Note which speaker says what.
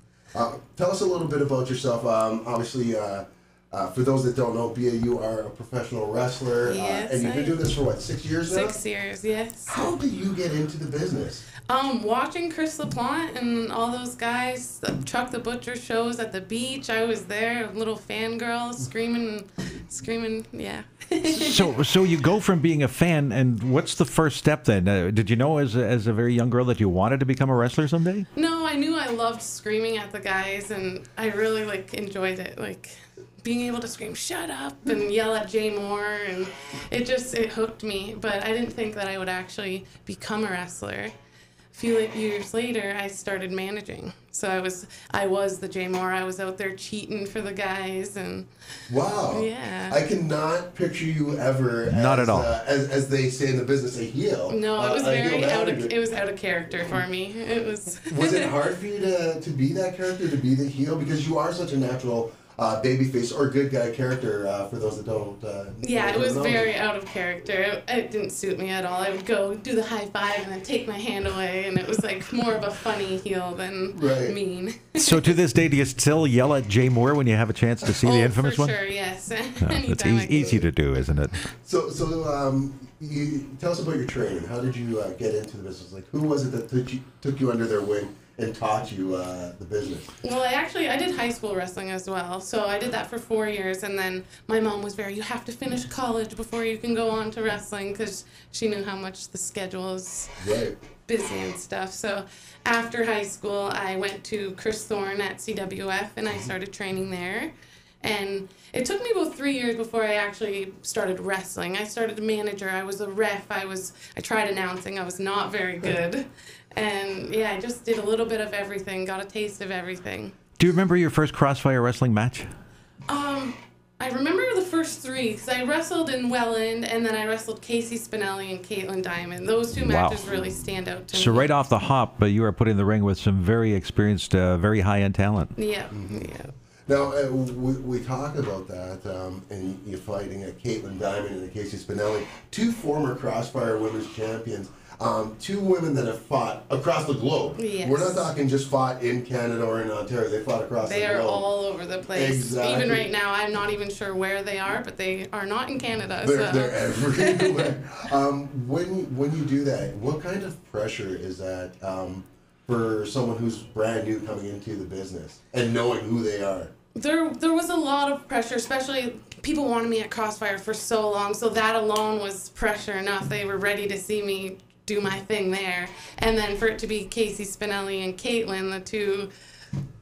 Speaker 1: Uh, tell us a little bit about yourself. Um, obviously, uh, uh, for those that don't know, Beaa, you are a professional wrestler,
Speaker 2: Yes,
Speaker 1: uh, and you've been doing this for what six years now.
Speaker 2: Six years, yes.
Speaker 1: How did you get into the business?
Speaker 2: Um, watching Chris LaPlante and all those guys, uh, Chuck the Butcher shows at the beach. I was there, a little fangirl, screaming, screaming. Yeah.
Speaker 3: So, so you go from being a fan, and what's the first step then? Uh, did you know as a, as a very young girl that you wanted to become a wrestler someday?
Speaker 2: No, I knew I loved screaming at the guys, and I really like enjoyed it. Like being able to scream "shut up" and yell at Jay Moore, and it just it hooked me. But I didn't think that I would actually become a wrestler. A few years later, I started managing. So I was I was the Jay Moore. I was out there cheating for the guys, and
Speaker 1: Wow.
Speaker 2: Yeah.
Speaker 1: I cannot picture you ever.
Speaker 3: Not
Speaker 1: as,
Speaker 3: at all.
Speaker 1: Uh, as, as they say in the business, a heel.
Speaker 2: no,
Speaker 1: Uh,
Speaker 2: it was
Speaker 1: a heel
Speaker 2: very out of it was out of character for me. It was.
Speaker 1: Was it hard for you to, to be that character, to be the heel? Because you are such a natural uh, babyface or good guy character, uh, for those that don't. Uh,
Speaker 2: Yeah, it was
Speaker 1: know.
Speaker 2: very out of character. It, it didn't suit me at all. I would go do the high five and then take my hand away, and it was like more of a funny heel than
Speaker 1: Right.
Speaker 2: mean.
Speaker 3: So to this day, do you still yell at Jay Moore when you have a chance to see
Speaker 2: oh,
Speaker 3: the infamous
Speaker 2: for
Speaker 3: one?
Speaker 2: sure, yes.
Speaker 3: No,
Speaker 2: Anytime
Speaker 3: it's
Speaker 2: I
Speaker 3: easy, easy to do, isn't it?
Speaker 1: So, so um, you tell us about your training. How did you uh, get into the business? Like, who was it that took you, took you under their wing and taught you uh, the business?
Speaker 2: Well, I actually I did high school wrestling as well. So I did that for four years, and then my mom was very, you have to finish college before you can go on to wrestling, because she knew how much the schedule is
Speaker 1: Right.
Speaker 2: busy and stuff. So after high school, I went to Chris Thorne at CWF and I started training there. And it took me about three years before I actually started wrestling. I started a manager. I was a ref. I was I tried announcing. I was not very good. And yeah, I just did a little bit of everything. Got a taste of everything.
Speaker 3: Do you remember your first Crossfire wrestling match?
Speaker 2: Um, I remember the first three because I wrestled in Welland and then I wrestled Casey Spinelli and Kaitlin Diemond. Those two
Speaker 3: Wow.
Speaker 2: matches really stand out to
Speaker 3: So
Speaker 2: me.
Speaker 3: So right off the hop, uh, you are put in the ring with some very experienced, uh, very high-end talent.
Speaker 2: Yeah,
Speaker 3: Mm-hmm.
Speaker 2: yeah.
Speaker 1: Now, uh, we, we talk about that, um, and you're fighting a Kaitlin Diemond and a Casey Spinelli, two former Crossfire Women's Champions, um, two women that have fought across the globe.
Speaker 2: Yes.
Speaker 1: We're not talking just fought in Canada or in Ontario, they fought across
Speaker 2: They
Speaker 1: the
Speaker 2: are all over the place.
Speaker 1: Exactly.
Speaker 2: Even right now, I'm not even sure where they are, but they are not in Canada.
Speaker 1: They're,
Speaker 2: so.
Speaker 1: they're everywhere. um, when when you do that, what kind of pressure is that um, for someone who's brand new coming into the business and knowing who they are?
Speaker 2: There, there was a lot of pressure, especially people wanted me at Crossfire for so long, so that alone was pressure enough. They were ready to see me do my thing there, and then for it to be Casey Spinelli and Kaitlin, the two